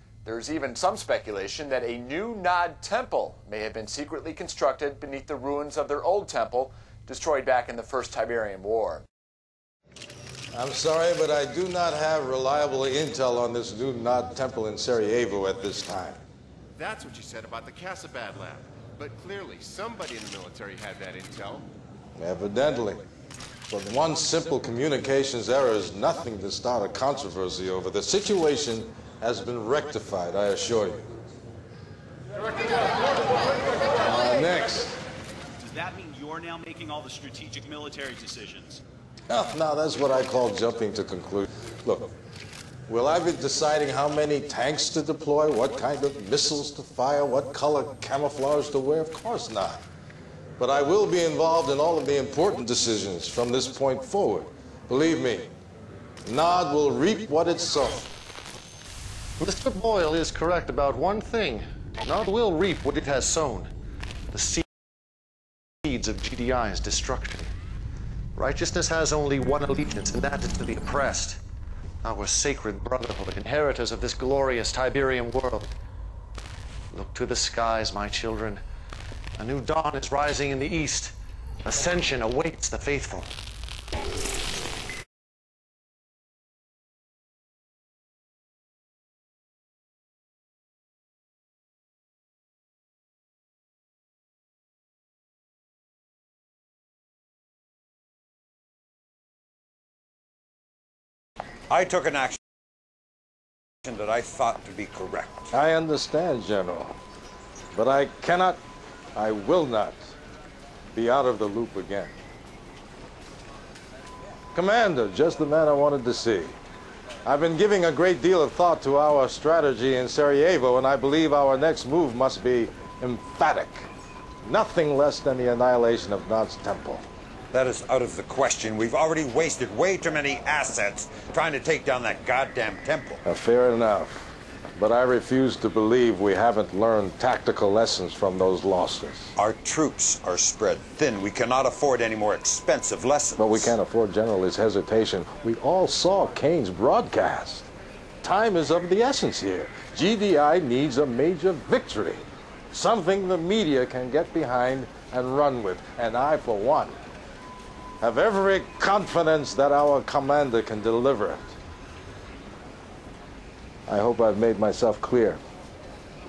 There's even some speculation that a new NOD temple may have been secretly constructed beneath the ruins of their old temple destroyed back in the First Tiberian War. I'm sorry, but I do not have reliable intel on this new Nod temple in Sarajevo at this time. That's what you said about the Casabad lab. But clearly, somebody in the military had that intel. Evidently. But one simple communications error is nothing to start a controversy over. The situation has been rectified, I assure you. Uh, next. Does that mean you're now making all the strategic military decisions? No, no, that's what I call jumping to conclusions. Look, will I be deciding how many tanks to deploy, what kind of missiles to fire, what color camouflage to wear? Of course not. But I will be involved in all of the important decisions from this point forward. Believe me, Nod will reap what it sows. Mr. Boyle is correct about one thing. Nod will reap what it has sown. The of GDI's destruction. Righteousness has only one allegiance, and that is to the oppressed. Our sacred brotherhood, inheritors of this glorious Tiberian world. Look to the skies, my children. A new dawn is rising in the east. Ascension awaits the faithful. I took an action that I thought to be correct. I understand, General. But I cannot, I will not be out of the loop again. Commander, just the man I wanted to see. I've been giving a great deal of thought to our strategy in Sarajevo, and I believe our next move must be emphatic. Nothing less than the annihilation of Nod's temple. That is out of the question. We've already wasted way too many assets trying to take down that goddamn temple. Uh, fair enough. But I refuse to believe we haven't learned tactical lessons from those losses. Our troops are spread thin. We cannot afford any more expensive lessons. But we can't afford General his hesitation. We all saw Kane's broadcast. Time is of the essence here. GDI needs a major victory. Something the media can get behind and run with. And I, for one, have every confidence that our commander can deliver it. I hope I've made myself clear.